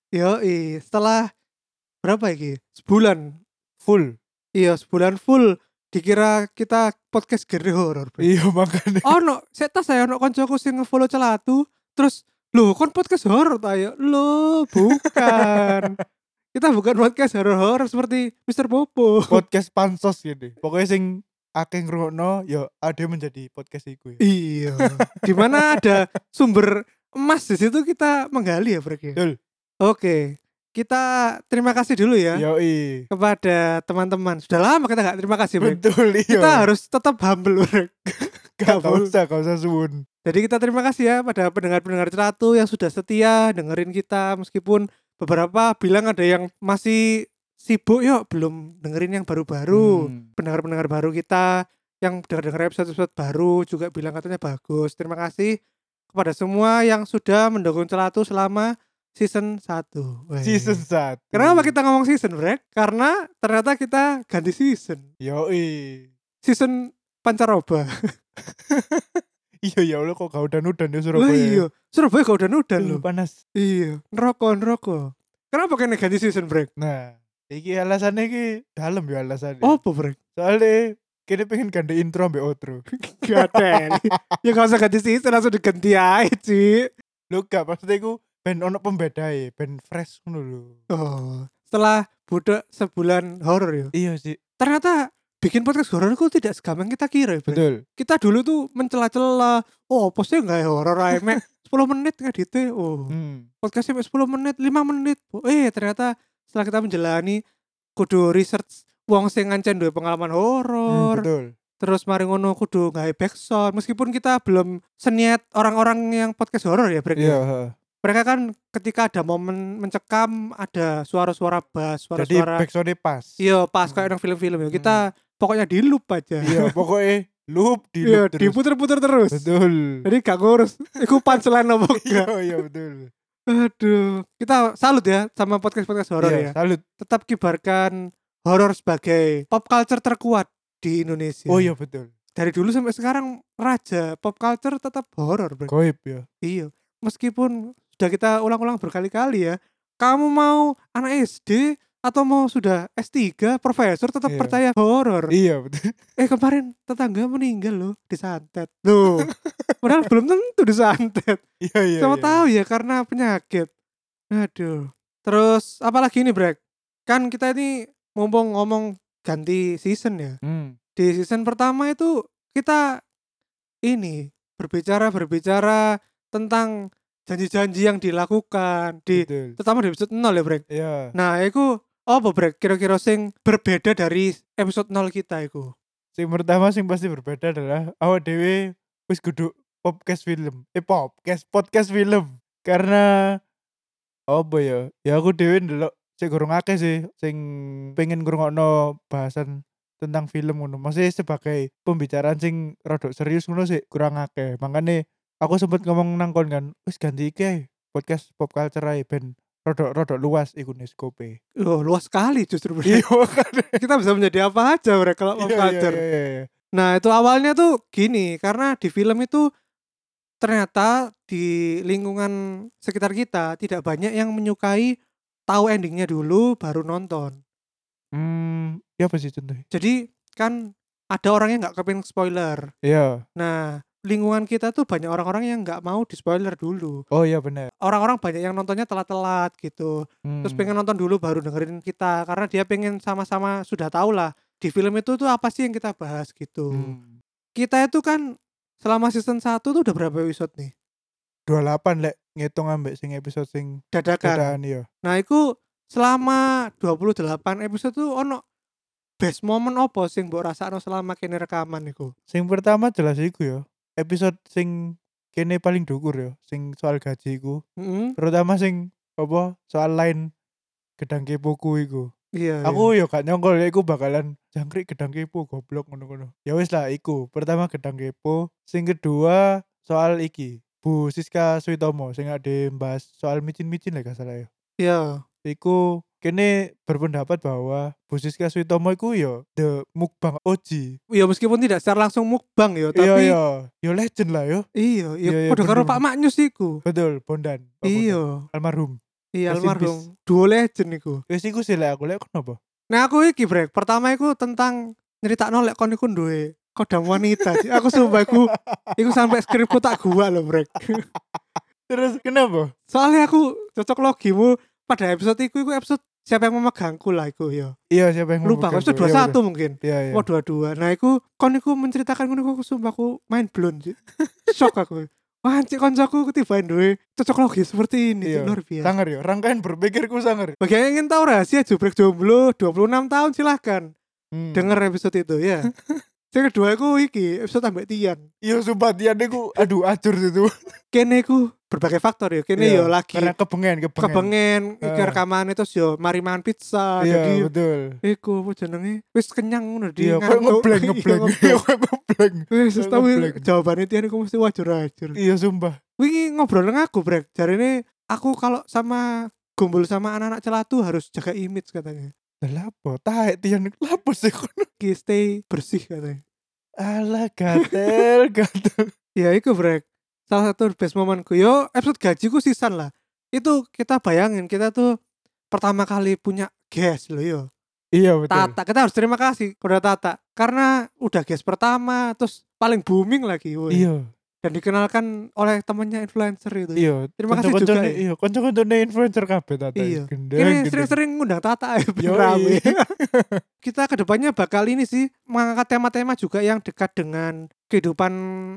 Yoi, setelah berapa ya Ki? Sebulan. Full. Iya, sebulan full. Dikira kita podcast genre horor. Bro. Iya makanya. Oh no, saya tas saya no koncoku sing nge-follow Celatu. Terus, loh kon podcast horor ta ya? Loh, bukan. kita bukan podcast horor-horor seperti Mr. Popo. Podcast pansos gini. Pokoknya sing akeh ngrungokno ya ada menjadi podcast iku ya. iya. Dimana ada sumber emas di situ kita menggali ya, Bro. Ki? Betul. Oke. Kita terima kasih dulu ya. Iya. Yoi. kepada teman-teman. Sudah lama kita nggak terima kasih, Brek. Betul iya. Kita harus tetap humble, Brek. gak, gak gabul. usah, gak usah suwun. Jadi kita terima kasih ya pada pendengar-pendengar celatu yang sudah setia dengerin kita meskipun beberapa bilang ada yang masih sibuk yuk belum dengerin yang baru-baru. Hmm. Pendengar-pendengar baru kita yang dengar-dengar episode-episode baru juga bilang katanya bagus. Terima kasih kepada semua yang sudah mendukung celatu selama season 1. Weh. Season 1. Kenapa kita ngomong season, Brek? Karena ternyata kita ganti season. Yoi. season pancaroba. Iya ya Allah kok gak udan-udan ya Surabaya. Hmm. Lah iya, Surabaya kok udah nudan Duh, loh. panas. Iya, neroko neroko. Kenapa kena ganti season break? Nah, iki alasannya iki dalam ya alasannya. Apa break? Soalnya kini pengen ganti intro ambek outro. Gak ada. Eli. ya gak usah ganti season langsung diganti aja sih. Lho gak maksudnya iku ben ono pembedae, ben fresh ngono lho. Oh, setelah budek sebulan horor ya. Iya sih. Ternyata bikin podcast horor itu tidak segampang kita kira. ya, Brek. Betul. Kita dulu tuh mencela-cela. Oh, postnya nggak ya horor ae, Mek. 10 menit ngeditnya. Oh. Hmm. podcastnya sampai 10 menit, 5 menit. Oh, eh ternyata setelah kita menjalani kudu research wong sing ngancen duwe pengalaman Hmm, horor. betul. terus mari ngono kudu gawe backsound meskipun kita belum seniat orang-orang yang podcast horor ya Brek. Iya, ya. heeh. Mereka kan ketika ada momen mencekam ada suara-suara bass, Jadi suara-suara backsoundnya pas. iya pas kayak nang film-film ya. Kita pokoknya di loop aja. Hmm. Iya, pokoknya loop di Iya, loop terus. diputer-puter terus. Betul. Jadi gak ngurus. Iku punchline apa Iya, enggak. iya betul. Aduh, kita salut ya sama podcast-podcast horor ya. Iya, salut. tetap kibarkan horor sebagai pop culture terkuat di Indonesia. Oh iya betul. Dari dulu sampai sekarang raja pop culture tetap horor, Bro. Goib ya. Iya. Meskipun sudah kita ulang-ulang berkali-kali ya, kamu mau anak SD atau mau sudah S3 profesor tetap Iya. percaya horor. Iya betul. Eh kemarin tetangga meninggal loh disantet. Loh. Padahal belum tentu disantet. Iya iya. Siapa iya. tahu ya karena penyakit. Aduh. Terus apalagi ini Brek? Kan kita ini mumpung ngomong ganti season ya. Hmm. Di season pertama itu kita ini berbicara berbicara tentang janji-janji yang dilakukan di Betul. terutama di episode 0 ya Brek. Iya. Nah, itu apa Brek kira-kira sing berbeda dari episode 0 kita itu? Sing pertama sing pasti berbeda adalah awak dewe wis kudu podcast film. Eh podcast podcast film. Karena apa ya? Ya aku dewe ndelok sing gorong akeh sih sing pengen ngrungokno bahasan tentang film ngono. Masih sebagai pembicaraan sing rodok serius ngono sih kurang akeh. Makanya aku sempat ngomong nang kon kan, wis ganti iki ae, podcast pop culture ae ben rodok rodok luas iku nih skope. Loh, luas sekali justru Brek. Iya makanya. kita bisa menjadi apa aja Brek kalau mau Iya, iya, culture. iya, iya. Nah itu awalnya tuh gini karena di film itu ternyata di lingkungan sekitar kita tidak banyak yang menyukai tahu endingnya dulu baru nonton. Hmm, ya apa sih contohnya? Jadi kan ada orang yang nggak kepingin spoiler. Iya. Nah lingkungan kita tuh banyak orang-orang yang nggak mau di spoiler dulu. Oh iya benar. Orang-orang banyak yang nontonnya telat-telat gitu. Hmm. Terus pengen nonton dulu baru dengerin kita karena dia pengen sama-sama sudah tahu lah di film itu tuh apa sih yang kita bahas gitu. Hmm. kita itu kan selama season 1 tuh udah berapa episode nih? 28 lek ngitung ambek sing episode sing Dadakan. keadaan ya. Nah, itu selama 28 episode tuh ono best moment opo sing mbok rasakno selama kene rekaman iku. Sing pertama jelas iku ya. Episode sing kene paling dukur ya, sing soal gaji iku. Heeh. Terutama sing apa soal lain gedang kepoku iku. Iya. aku yo gak nyongkol ya iku bakalan jangkrik gedang kepo goblok ngono-ngono ya wis lah iku pertama gedang kepo sing kedua soal iki Bu Siska Suitomo sing ada bahas soal micin-micin lah gak salah ya iya. iku kene berpendapat bahwa Bu Siska Suitomo iku yo the mukbang OG Iya meskipun tidak secara langsung mukbang ya, iya tapi yo yo legend lah yo iya, iya, Iya, iya, padha karo bener. Pak Maknyus iku. betul Oh, Bondan Pak Bondan. Iya, almarhum iya Rest in almarhum. Duo legend iku. wis iku sih lek aku lek kenapa Nah aku iki break pertama iku tentang nyerita nolak kon iku duwe kodam wanita. Ci. aku sumpah iku iku sampai skripku tak gua loh break. terus kenapa Soalnya aku cocok logimu pada episode iku iku episode siapa yang memegangku lah iku ya. iya siapa yang Lupa aku memegang episode Bu? Iya, 21 mungkin. betul. iya iya Wah 22. Nah iku kon iku menceritakan ngono iku aku sumpah aku main blown sih. Shock aku. Wah cik koncoku ketibain duwe cocok logis seperti ini Ci. Iya. luar biasa. sangar yo rangkaian berpikirku sangar Bagi yang ingin tahu rahasia Jubrek Jomblo 26 tahun silahkan Hmm. denger episode itu ya yang kedua aku iki episode tambah tian Iya sumpah Tian iku aduh acur itu. kene aku berbagai faktor ya kene yo Iya, lagi Karena kebengen kebengen. kepengen iki Eh. rekaman itu yo mari mangan pizza Iya jadi betul. iku apa jenenge wis kenyang ngono di Iya kok ngebleng ngebleng. Iya kok ngebleng. wis Kok tau ngebleng. jawabannya tian aku mesti wajur wajur Iya sumpah. wingi ngobrol dengan aku brek jarine aku kalau sama gumbul sama anak-anak celatu harus jaga image katanya Lah lapo tahe Tian iku lapo sih kono. Ki, stay bersih katanya Alah gatel gatel. Ya itu brek Salah satu best momenku Yo episode gajiku season lah Itu kita bayangin Kita tuh pertama kali punya guest loh yo Iya betul. Tata kita harus terima kasih kepada Tata Karena udah guest pertama Terus paling booming lagi woy. Iya Dan dikenalkan oleh temennya influencer itu iya. Terima kasih juga, Kanca-kancane- ya. Iya kanca-kancane influencer kabeh tata. Iya. Gendeng. Ini gendeng. sering-sering ngundang Tata ya, biar Yoi. rame. Kita kedepannya bakal ini sih Mengangkat tema-tema juga yang dekat dengan Kehidupan